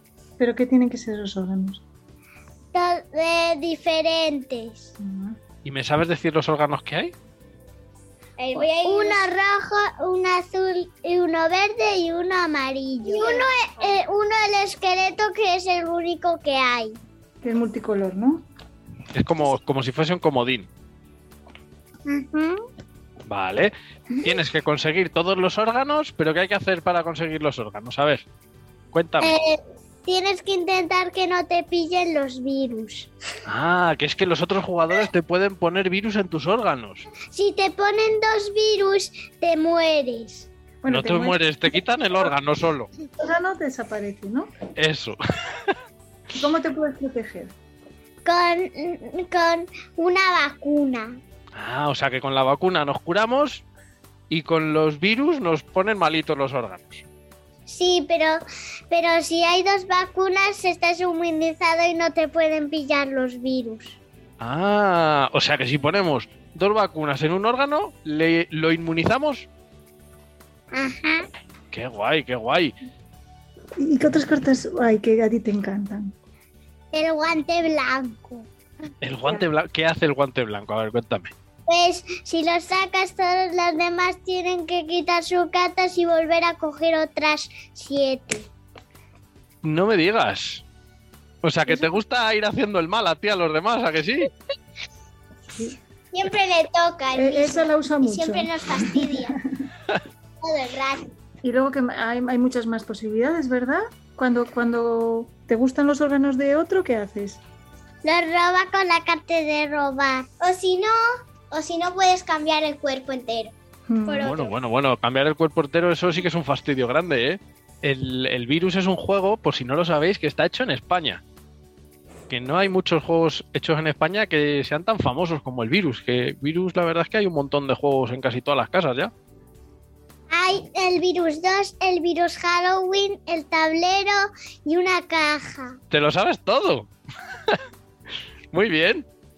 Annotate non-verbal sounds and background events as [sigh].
¿Pero qué tienen que ser los órganos? diferentes. ¿Y me sabes decir los órganos que hay? Uno Pues rojo, uno azul y uno verde y uno amarillo. Y uno, eh, uno el esqueleto que es el único que hay. Que es multicolor, ¿no? Es como, como si fuese un comodín. Eh, Vale. Tienes que conseguir todos los órganos, pero ¿qué hay que hacer para conseguir los órganos? A ver. Cuéntame. Eh, tienes que intentar que no te pillen los virus. Ah, que es que los otros jugadores te pueden poner virus en tus órganos. Si te ponen dos virus, te mueres. no te mueres, te quitan el órgano solo. El órgano desaparece, ¿no? Eso. ¿Y cómo te puedes proteger? Con, con una vacuna. Ah, o sea que con la vacuna nos curamos y con los virus nos ponen malitos los órganos. Sí, pero, pero si hay dos vacunas, estás inmunizado y no te pueden pillar los virus. Ah, o sea que si ponemos dos vacunas en un órgano, le, lo inmunizamos. Ajá. Qué guay, qué guay. ¿Y qué otras cartas hay que a ti te encantan? El guante blanco. El guante blanco. ¿Qué hace el guante blanco? A ver, cuéntame. Pues si lo sacas, todos los demás tienen que quitar sus cartas y volver a coger otras siete. No me digas. O sea que te gusta ir haciendo el mal a ti a los demás, ¿a que sí? Siempre le toca el Eh, mismo Esa la usa y mucho. siempre nos [laughs] fastidia. Todo el rato. Y luego que hay, hay muchas más posibilidades, ¿verdad? Cuando, cuando te gustan los órganos de otro, ¿qué haces? Lo roba con la carta de robar. O si no, o si no puedes cambiar el cuerpo entero. Mm. Por Bueno, otro. bueno, bueno, cambiar el cuerpo entero, eso sí que es un fastidio grande, ¿eh? El, el virus es un juego, por si no lo sabéis, que está hecho en España. Que no hay muchos juegos hechos en España que sean tan famosos como el virus. Que virus, la verdad es que hay un montón de juegos en casi todas las casas ya. Hay el virus 2, el virus Halloween, el tablero y una caja. Te lo sabes todo. [laughs] Muy bien.